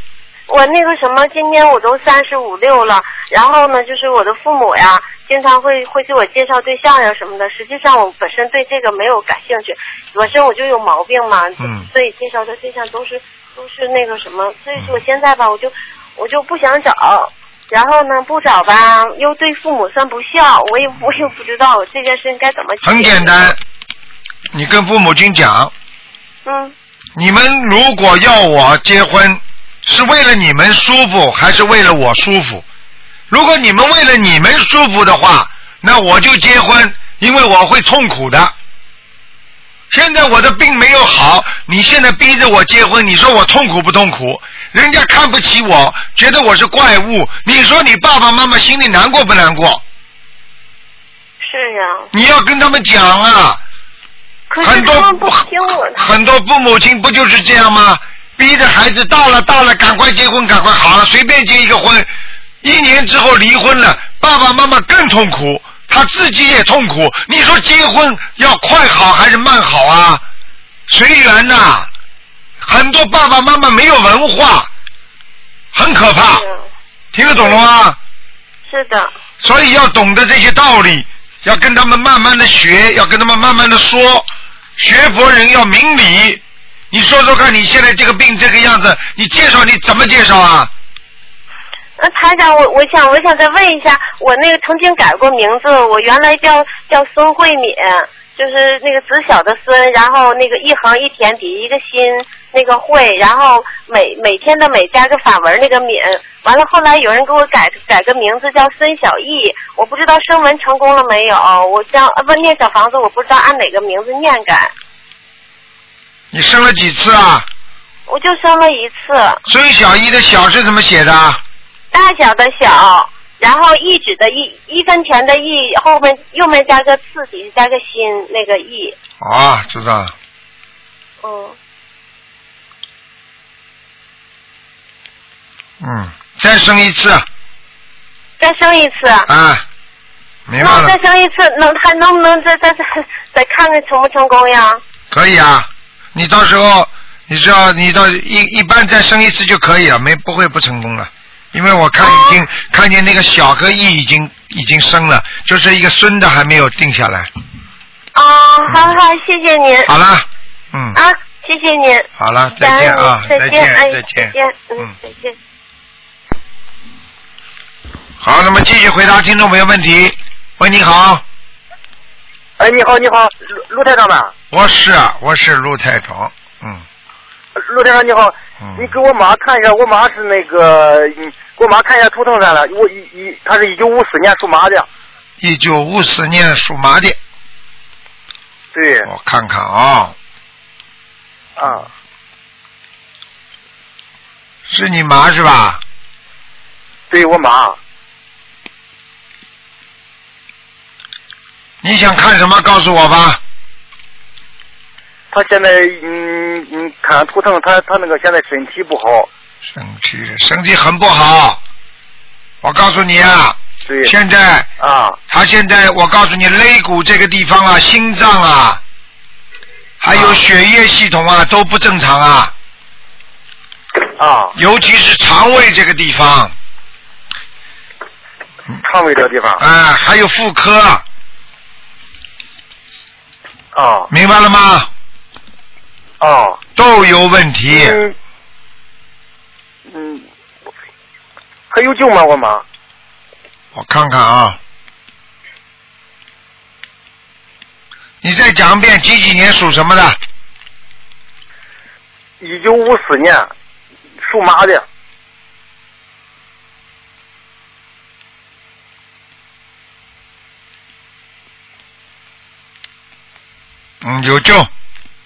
我我那个什么，今年我都三十五六了，然后呢，就是我的父母呀，经常会会给我介绍对象呀什么的。实际上我本身对这个没有感兴趣，本身我就有毛病嘛，嗯所以介绍的对象都是都是那个什么，所以说我现在吧，我就我就不想找。然后呢，不找吧，又对父母算不孝，我也我也不知道这件事情该怎么。很简。单，你跟父母亲讲，嗯，你们如果要我结婚，是为了你们舒服，还是为了我舒服？如果你们为了你们舒服的话，那我就结婚，因为我会痛苦的。现在我的病没有好，你现在逼着我结婚，你说我痛苦不痛苦？人家看不起我，觉得我是怪物，你说你爸爸妈妈心里难过不难过？是呀、你要跟他们讲啊。可是很多他们不听我的。很多父母亲不就是这样吗？逼着孩子大了大了，赶快结婚，赶快好了，随便结一个婚，一年之后离婚了，爸爸妈妈更痛苦，他自己也痛苦。你说结婚要快好还是慢好啊？随缘呐、很多爸爸妈妈没有文化，很可怕是，呀听得懂了吗？是的。所以要懂得这些道理，要跟他们慢慢的学，要跟他们慢慢的说。学佛人要明理。你说说看，你现在这个病这个样子，你介绍你怎么介绍啊？那台长，我我想我想再问一下，我那个曾经改过名字，我原来叫叫孙慧敏，就是那个子小的孙，然后那个一横一田底一个心，那个慧，然后每每天的每加个反文那个敏，完了后来有人给我改改个名字叫孙小艺，我不知道声纹成功了没有，我将呃不念小房子，我不知道按哪个名字念改，你生了几次啊？我就生了一次，孙小一的小是怎么写的啊？大小的小，然后一指的一，一分钱的一，后面右面加个次底下加个心，那个一，啊，知道了。嗯，嗯，再生一次再生一次，啊，明白那我了再，生一次，能还能不能再 再再再看看成不成功呀？可以啊。你到时候，你知道，你到一一般再生一次就可以了，没不会不成功了。因为我看已经、看见那个小和义已经已经生了，就是一个孙的还没有定下来。啊，好好，谢谢您好了，嗯，啊，谢谢您，好了，再感恩见啊您，再再见，哎，再见，再见，嗯嗯，，再见。好，那么继续回答听众朋友问题。喂，你好，哎，你好，你好，陆陆台长吧？我是啊我是陆太长，嗯陆台长你好，嗯，你给我妈看一下，我妈是那个，嗯，给我妈看一下图腾上了，我一一，她是一九五四年属马的，一九五四年属马的，对，我看看啊，啊，是你妈是吧？对我妈，你想看什么？告诉我吧。她现在，嗯嗯，看图腾，她她那个现在身体不好，身体身体很不好，我告诉你啊，对，现在啊，他现在，我告诉你，肋骨这个地方啊，心脏啊，还有啊血液系统啊，都不正常啊，啊，尤其是肠胃这个地方，肠胃这地方啊、，还有妇科，啊明白了吗？啊，都有问题，嗯，嗯，还有救吗？我妈，我看看啊。你再讲一遍，几几年属什么的？一九五四年属马的，嗯，有救，